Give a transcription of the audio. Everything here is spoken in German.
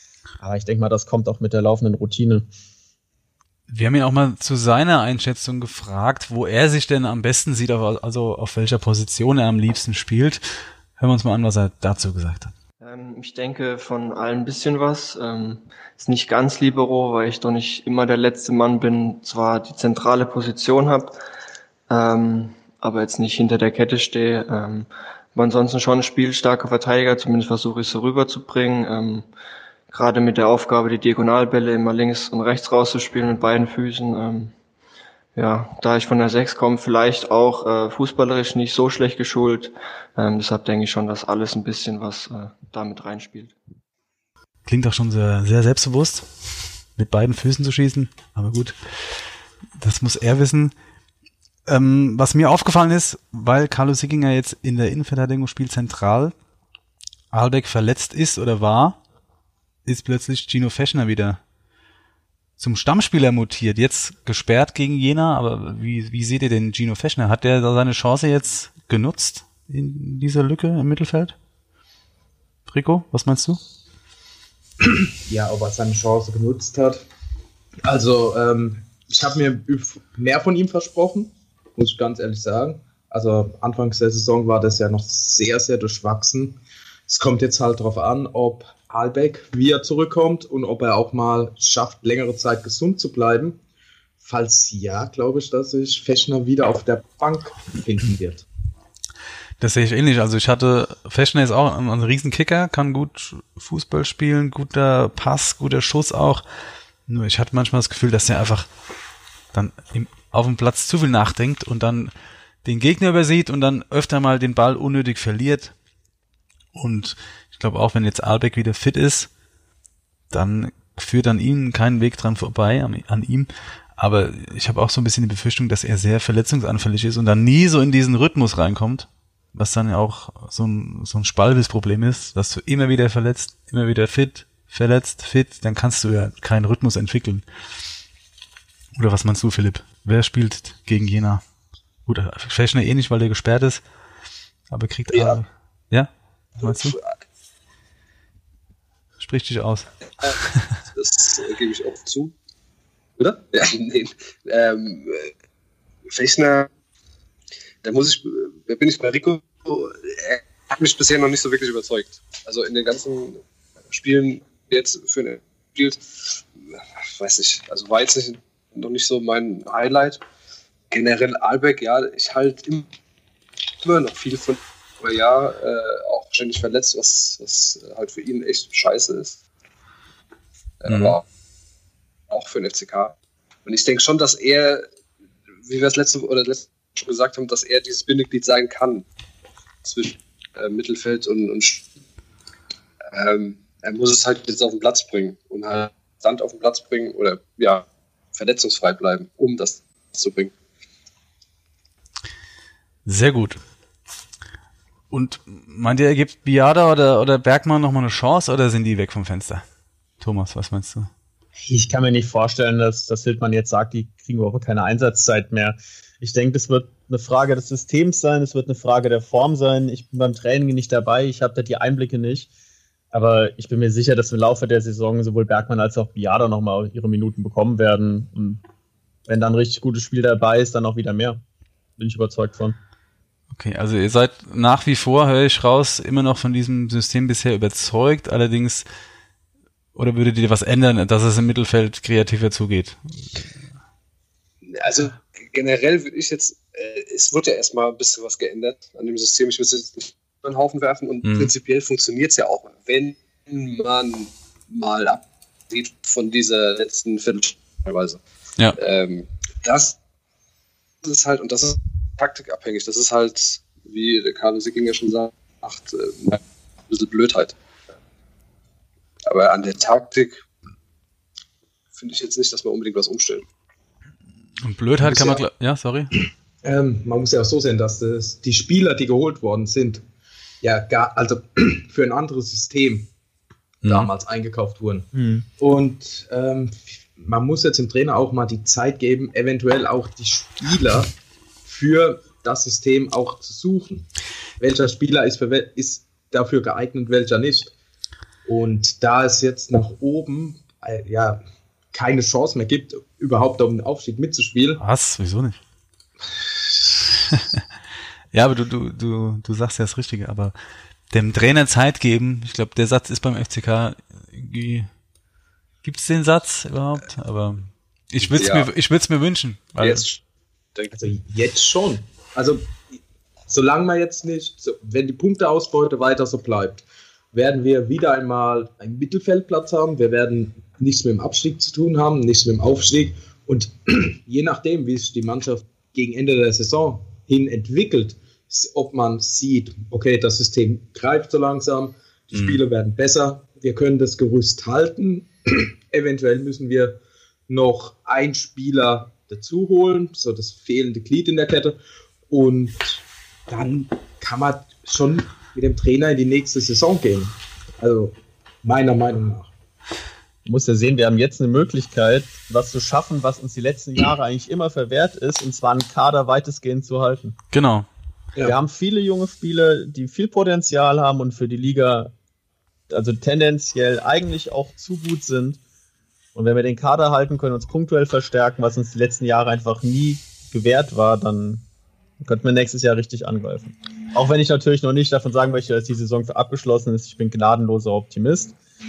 Aber ich denke mal, das kommt auch mit der laufenden Routine. Wir haben ihn auch mal zu seiner Einschätzung gefragt, wo er sich denn am besten sieht, also auf welcher Position er am liebsten spielt. Hören wir uns mal an, was er dazu gesagt hat. Ähm, ich denke von allen ein bisschen was. Ähm, ist nicht ganz Libero, weil ich doch nicht immer der letzte Mann bin, zwar die zentrale Position habe, ähm, aber jetzt nicht hinter der Kette stehe. Ähm, aber ansonsten schon spielstarker Verteidiger, zumindest versuche ich es so rüberzubringen. Ähm, gerade mit der Aufgabe, die Diagonalbälle immer links und rechts rauszuspielen mit beiden Füßen. Ähm, ja, da ich von der 6 komme, vielleicht auch äh, fußballerisch nicht so schlecht geschult. Ähm, deshalb denke ich schon, dass alles ein bisschen was äh, damit reinspielt. Klingt auch schon sehr, sehr selbstbewusst, mit beiden Füßen zu schießen. Aber gut, das muss er wissen. Ähm, was mir aufgefallen ist, weil Carlo Sickinger jetzt in der Innenverteidigung spielt zentral, Albeck verletzt ist oder war, ist plötzlich Gino Feschner wieder zum Stammspieler mutiert. Jetzt gesperrt gegen Jena, aber wie, wie seht ihr denn Gino Feschner? Hat der seine Chance jetzt genutzt in dieser Lücke im Mittelfeld? Rico, was meinst du? Ja, ob er seine Chance genutzt hat. Also, ähm, ich habe mir mehr von ihm versprochen muss ich ganz ehrlich sagen. Also Anfangs der Saison war das ja noch sehr, sehr durchwachsen. Es kommt jetzt halt darauf an, ob Albeck wieder zurückkommt und ob er auch mal schafft, längere Zeit gesund zu bleiben. Falls ja, glaube ich, dass sich Feschner wieder auf der Bank finden wird. Das sehe ich ähnlich. Also ich hatte, Feschner ist auch ein, ein Riesenkicker, kann gut Fußball spielen, guter Pass, guter Schuss auch. Nur ich hatte manchmal das Gefühl, dass er einfach dann im auf dem Platz zu viel nachdenkt und dann den Gegner übersieht und dann öfter mal den Ball unnötig verliert. Und ich glaube auch, wenn jetzt Albeck wieder fit ist, dann führt an ihm keinen Weg dran vorbei, an, an ihm. Aber ich habe auch so ein bisschen die Befürchtung, dass er sehr verletzungsanfällig ist und dann nie so in diesen Rhythmus reinkommt, was dann ja auch so ein, so ein Spalvis-Problem ist, dass du immer wieder verletzt, immer wieder fit, verletzt, fit, dann kannst du ja keinen Rhythmus entwickeln. Oder was meinst du, Philipp? Wer spielt gegen Jena? Gut, Feschner eh nicht, weil der gesperrt ist. Aber kriegt ja. Alle. Ja? Was meinst du? Sprich dich aus. Das äh, gebe ich auch zu. Oder? Ja, nee. Ähm, Fechner, da muss ich, da bin ich bei Rico, er hat mich bisher noch nicht so wirklich überzeugt. Also in den ganzen Spielen jetzt für eine spielt, weiß ich, also war jetzt nicht noch nicht so mein Highlight. Generell Albeck, ja, ich halte immer noch viel von, aber ja, äh, auch ständig verletzt, was, was halt für ihn echt scheiße ist. Äh, mhm. Aber auch für den FCK. Und ich denke schon, dass er, wie wir es letzte oder letzte schon gesagt haben, dass er dieses Bindeglied sein kann zwischen äh, Mittelfeld und, und ähm, er muss es halt jetzt auf den Platz bringen und halt Sand auf den Platz bringen oder ja, verletzungsfrei bleiben, um das zu bringen. Sehr gut. Und meint ihr, gibt Biada oder, oder Bergmann nochmal eine Chance oder sind die weg vom Fenster? Thomas, was meinst du? Ich kann mir nicht vorstellen, dass, dass Hildmann jetzt sagt, die kriegen überhaupt keine Einsatzzeit mehr. Ich denke, das wird eine Frage des Systems sein, es wird eine Frage der Form sein. Ich bin beim Training nicht dabei, ich habe da die Einblicke nicht. Aber ich bin mir sicher, dass im Laufe der Saison sowohl Bergmann als auch Biada nochmal ihre Minuten bekommen werden. Und wenn dann ein richtig gutes Spiel dabei ist, dann auch wieder mehr. Bin ich überzeugt von. Okay, also ihr seid nach wie vor, höre ich raus, immer noch von diesem System bisher überzeugt. Allerdings, oder würdet ihr was ändern, dass es im Mittelfeld kreativer zugeht? Also generell würde ich jetzt, äh, es wird ja erstmal ein bisschen was geändert an dem System. Ich will es jetzt den Haufen werfen und mhm. prinzipiell funktioniert es ja auch, wenn man mal absieht von dieser letzten Viertelstunde teilweise. Ja. Ähm, das ist halt, und das ist taktikabhängig, das ist halt, wie der Carlo Sicking ja schon sagt, äh, ein bisschen Blödheit. Aber an der Taktik finde ich jetzt nicht, dass wir unbedingt was umstellen. Und Blödheit kann man, ja, ja sorry. Ähm, man muss ja auch so sehen, dass das, die Spieler, die geholt worden sind, ja gar, also für ein anderes System mhm. damals eingekauft wurden. Mhm. Und ähm, man muss jetzt dem Trainer auch mal die Zeit geben, eventuell auch die Spieler für das System auch zu suchen. Welcher Spieler ist, für, ist dafür geeignet, welcher nicht. Und da es jetzt nach oben äh, ja keine Chance mehr gibt, überhaupt um den Aufstieg mitzuspielen. Was? Wieso nicht? ja, aber du, du, du, du sagst ja das Richtige, aber dem Trainer Zeit geben, ich glaube, der Satz ist beim FCK irgendwie, gibt es den Satz überhaupt? Aber ich würde es ja. mir, ich würde es mir wünschen. jetzt, also jetzt schon. Also, solange man jetzt nicht, so, wenn die Punkteausbeute weiter so bleibt, werden wir wieder einmal einen Mittelfeldplatz haben. Wir werden nichts mit dem Abstieg zu tun haben, nichts mit dem Aufstieg. Und je nachdem, wie sich die Mannschaft gegen Ende der Saison hin entwickelt, ob man sieht, okay, das System greift so langsam, die mhm. Spiele werden besser, wir können das Gerüst halten. Eventuell müssen wir noch einen Spieler dazu holen, so das fehlende Glied in der Kette. Und dann kann man schon mit dem Trainer in die nächste Saison gehen. Also meiner Meinung nach. Muss ja sehen, wir haben jetzt eine Möglichkeit, was zu schaffen, was uns die letzten Jahre eigentlich immer verwehrt ist, und zwar einen Kader weitestgehend zu halten. Genau. Ja. Wir haben viele junge Spieler, die viel Potenzial haben und für die Liga also tendenziell eigentlich auch zu gut sind. Und wenn wir den Kader halten können, uns punktuell verstärken, was uns die letzten Jahre einfach nie gewährt war, dann könnten wir nächstes Jahr richtig angreifen. Auch wenn ich natürlich noch nicht davon sagen möchte, dass die Saison für abgeschlossen ist. Ich bin gnadenloser Optimist.